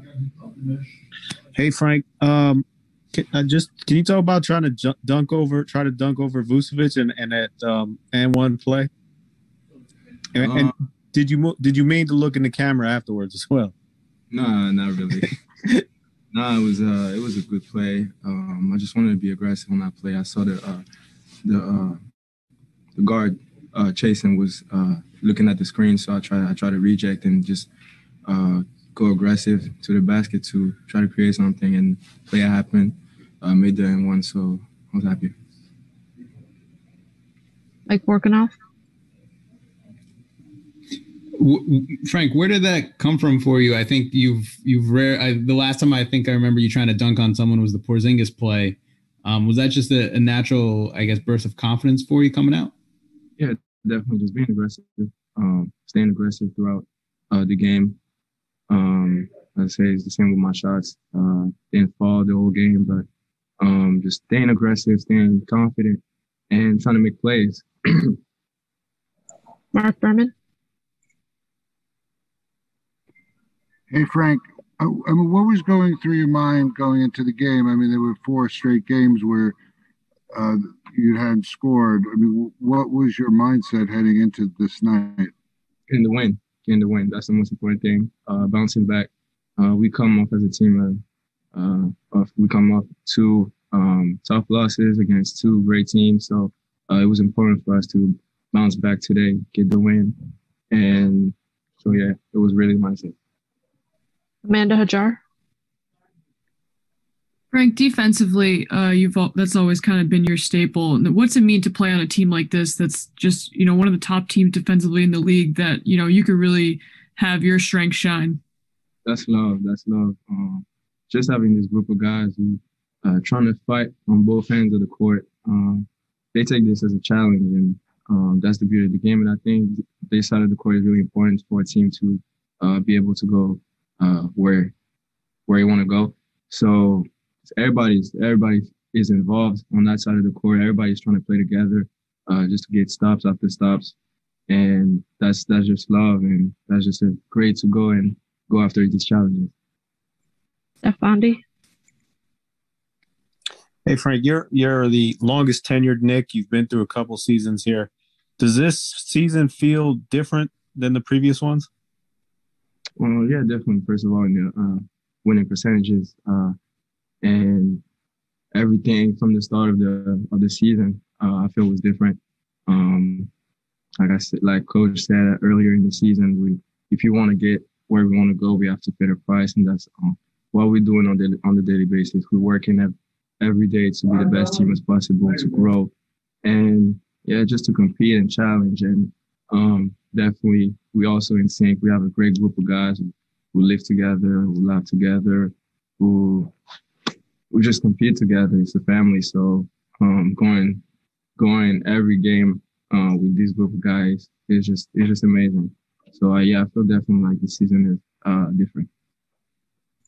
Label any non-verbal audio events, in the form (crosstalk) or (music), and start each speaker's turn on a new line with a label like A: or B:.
A: Hey Frank, um, can, uh, just can you talk about trying to ju- dunk over, try to dunk over Vucevic and and that um and one play? And, and
B: Uh,
A: did you mo- did you mean to look in the camera afterwards as well?
B: Nah, not really. (laughs) nah, it was uh it was a good play. Um I just wanted to be aggressive on that play. I saw the uh the uh the guard uh chasing was uh looking at the screen, so I try I tried to reject and just uh go aggressive to the basket to try to create something and play happened. Uh made the and one, so I was happy.
C: Mike Vorkunov.
D: W- w- Frank, where did that come from for you? I think you've you've rare. I, the last time I think I remember you trying to dunk on someone was the Porzingis play. Um, was that just a, a natural, I guess, burst of confidence for you coming out?
B: Definitely just being aggressive, um, staying aggressive throughout uh, the game. Um, I say it's the same with my shots. Uh, didn't fall the whole game, but um, just staying aggressive, staying confident, and trying to make plays. (clears throat)
C: Marc Berman.
E: Hey, Frank, I, I mean, what was going through your mind going into the game? I mean, there were four straight games where uh, you hadn't scored. I mean, what was your mindset heading into this night?
B: In the win, in the win. That's the most important thing. Uh, bouncing back. Uh, we come off as a team. Uh, uh, off, we come off two um, tough losses against two great teams. So uh, it was important for us to bounce back today, get the win, and so yeah, it was really mindset.
C: Amanda Hajar.
F: Frank, defensively, uh, you've that's always kind of been your staple. What's it mean to play on a team like this? That's just you know one of the top teams defensively in the league. That you know you could really have your strength shine.
B: That's love. That's love. Um, just having this group of guys who uh, trying to fight on both ends of the court. Um, they take this as a challenge, and um, that's the beauty of the game. And I think this side of the court is really important for a team to uh, be able to go uh, where where you want to go. So everybody's everybody is involved on that side of the court. Everybody's trying to play together, uh, just to get stops after stops, and that's that's just love, and that's just a great to go and go after these challenges.
C: Steph Bondy.
A: Hey Frank, you're you're the longest tenured Knick. You've been through a couple seasons here. Does this season feel different than the previous ones?
B: Well, yeah, definitely. First of all, in the uh, winning percentages uh, and everything from the start of the of the season, uh, I feel was different. Um, like I said, like Coach said earlier in the season, we if you want to get where we want to go, we have to pay the price, and that's um, what we're doing on the on the daily basis. We're working ev- every day to be the best team as possible, to grow, and yeah, just to compete and challenge. And um, definitely, we also in sync. We have a great group of guys who live together, who laugh together, who who just compete together. It's a family. So um, going going every game uh, with this group of guys is just it's just amazing. So uh, yeah, I feel definitely like the season is uh, different.